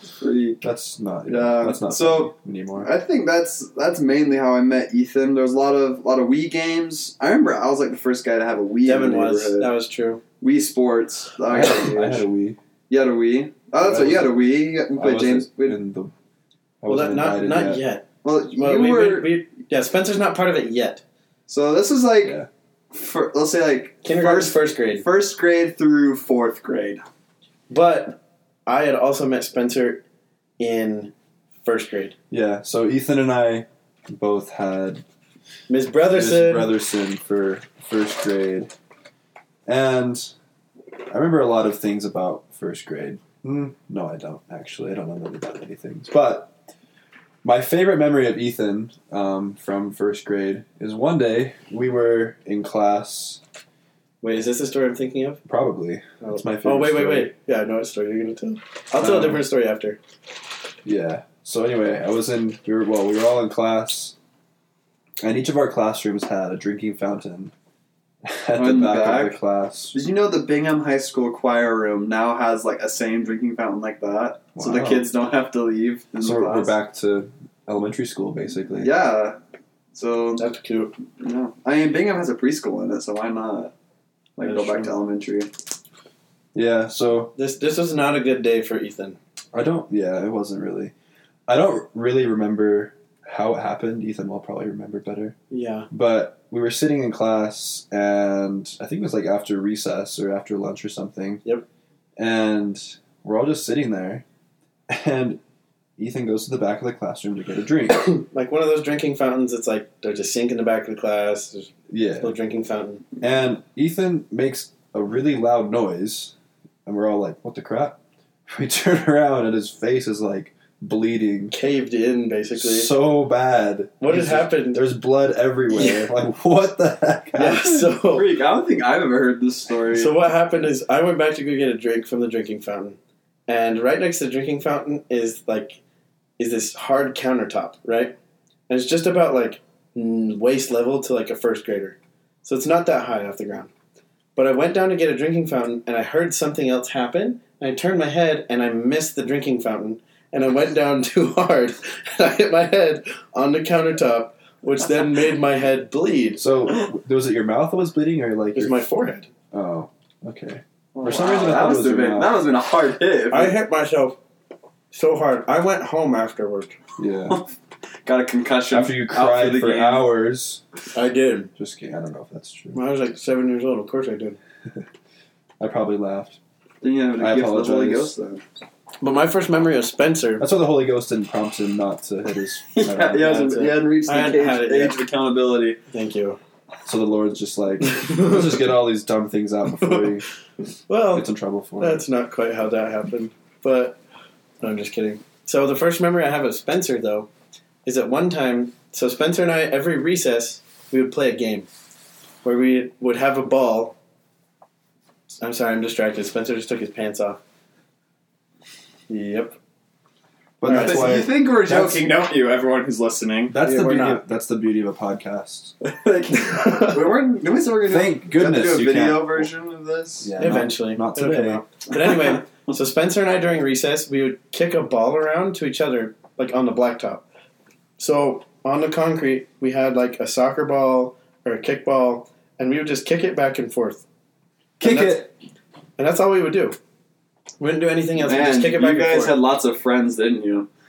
Free. that's not. Yeah. that's not So- anymore. I think that's that's mainly how I met Ethan. There was a lot of lot of Wii games. I remember I was like the first guy to have a Wii. Devin in the was. neighborhood. That was true. Wii Sports. That I was had, huge. I had a Wii. You had a Wii. Oh, that's I right. You had a Wii. You got- we I played wasn't James. We, in the. I Well, that, wasn't not invited not yet. yet. well, you Well, we, we, were. we, yeah, Spencer's not part of it yet. so this is like, Yeah. fir- let's say like Kindergarten's first first grade. first grade through fourth grade. But I had also met Spencer in first grade. Yeah. So Ethan and I both had Ms. Miss Brotherson. Brotherson for first grade, and I remember a lot of things about first grade. Hmm, no, I don't actually. I don't remember that many things, but. My favorite memory of Ethan um, from first grade is one day we were in class, Wait, is this the story I'm thinking of? probably. That's my favorite Oh, wait, wait, story. wait. Yeah, I know what story you're going to tell. I'll tell Um, a different story after. Yeah. So anyway, I was in. We were well. We were all in class, and each of our classrooms had a drinking fountain at the On the back, of back? the class. Did you know the Bingham High School choir room now has like a same drinking fountain like that, so the Wow. kids don't have to leave. In So the we're, class. we're back to elementary school, basically. Yeah. So That's cute. no, I mean Bingham has a preschool in it, so why not? Like That's go back true. to elementary. Yeah. So This this was not a good day for Ethan. I don't. Yeah, it wasn't really. I don't really remember how it happened. Ethan will probably remember better. Yeah. but we were sitting in class and i think it was like after recess or after lunch or something Yep. and we're all just sitting there and ethan goes to the back of the classroom to get a drink Like one of those drinking fountains that's like, there's a sink in the back of the class, there's a yeah little drinking fountain. and ethan makes a really loud noise and we're all like what the crap we turn around and his face is like bleeding Caved in, basically. so bad what had He's just- happened? there's blood everywhere Yeah. like what the heck Yeah, happened? so Freak! I don't think I've ever heard this story. So what happened is I went back to go get a drink from the drinking fountain, and right next to the drinking fountain is like is this hard countertop, right? And it's just about like mm, waist level to like a first grader, so it's not that high off the ground. But I went down to get a drinking fountain, and I heard something else happen. And I turned my head, and I missed the drinking fountain, and I went down too hard, and I hit my head on the countertop, which then made my head bleed. so was it your mouth that was bleeding or like It was your my forehead. Oh, okay. Oh, For some wow, reason, I that thought it must was have your been mouth. that must have been a hard hit. I hit myself so hard. I went home afterwards. Yeah. Got a concussion After you out for cried the for game. hours. I did. Just kidding. I don't know if that's true. When I was like seven years old, of course I did. I probably laughed. Then you have I a gift of the Holy apologize. Ghost, then. But my first memory of Spencer. That's why the Holy Ghost didn't prompt him not to hit his. yeah, he that's hasn't, it. he hadn't reached I the hadn't age, had it age yet. of accountability. Thank you. So the Lord's just like, let's just get all these dumb things out before we Well, get in trouble for it. Oh, that's not quite how that happened. But no, I'm just kidding. So the first memory I have of Spencer though is at one time. So Spencer and I, every recess, we would play a game where we would have a ball. I'm sorry, I'm distracted. Spencer just took his pants off. Yep. But Alright, that's so why. you think we're that's- joking, don't you? Everyone who's listening. that's Yeah, the we're beauty. not. Of, that's the beauty of a podcast. like, we weren't. Nobody said we we're gonna. Thank do we have to goodness do you a video can't- version of this. Yeah, not, Eventually, not It'll come today. out. But anyway, so Spencer and I during recess, we would kick a ball around to each other, like on the blacktop. So on the concrete, we had like a soccer ball or a kickball, and we would just kick it back and forth. Kick that's- it. And that's all we would do. We wouldn't do anything else. we just kick it back you guys and had lots of friends, didn't you?